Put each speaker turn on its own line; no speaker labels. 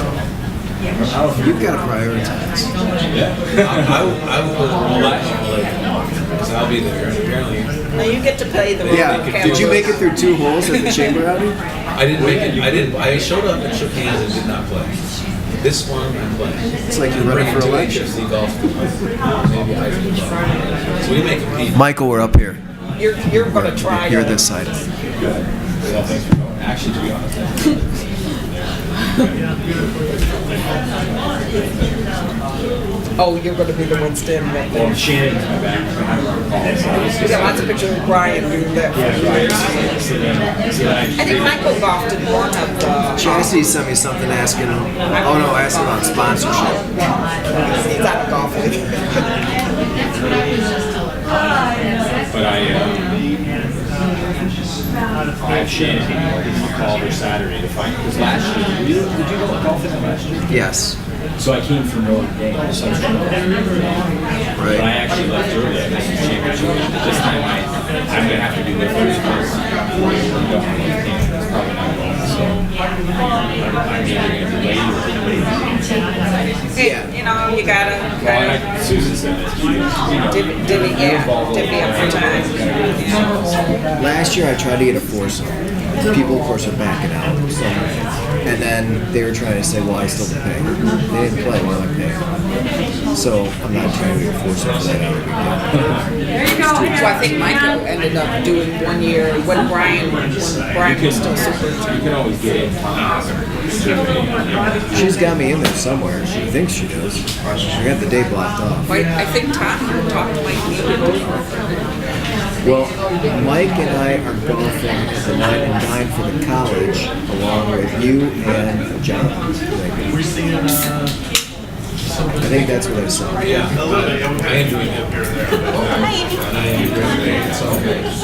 don't know if
You've got to prioritize.
Yeah.
I will, I will, well, because I'll be there, and apparently,
Now you get to play the role of
Yeah. Did you make it through two holes at the chamber outing?
I didn't make it, I didn't, I showed up and shook hands and did not play. This one, I played.
It's like you're running for election.
HFC golf, maybe high school golf. So we may compete.
Michael, we're up here.
You're, you're gonna try.
You're
it.
this side.
Well, thanks for going. Actually, to be honest. I didn't
Oh, you're gonna be the one standing back there.
Well, Shannon's my back.
We got lots of pictures of Brian doing that. I think Michael golfed in one of the,
Chastity sent me something asking, oh no, asking about sponsorship.
he's out of golf.
But I, um, I have Shannon, I'll call her Saturday to find, because last year, you- did you go golfing last year?
Yes.
So I came from Notre Dame, so I was from Notre Dame. But I
Right.
actually left early. I missed the championship. This time I, I'm gonna have to do the first course. It's probably not going. So I'm either gonna delay or
Hey, you know, you gotta,
Well,
gotta,
I, Susan said that. She, you know,
divvy, divvy, yeah, divvy up your time.
Last year I tried to get a foursome. People, of course, are backing out. So. And then they were trying to say, well, I still have to pay. They didn't play, well, I pay. So I'm not trying to get a foursome for that other weekend.
So I think Michael ended up doing one year when Brian, when Brian was still super.
you can always get in. Well,
She's got me in there somewhere. She thinks she does. I got the day blocked off.
Wait, I think Tom talked to Mike Neal.
Well, Mike and I are golfing at the nine and nine for the college, along with you and John. I think that's what I saw.
Yeah, I enjoyed it. And I enjoyed it, so.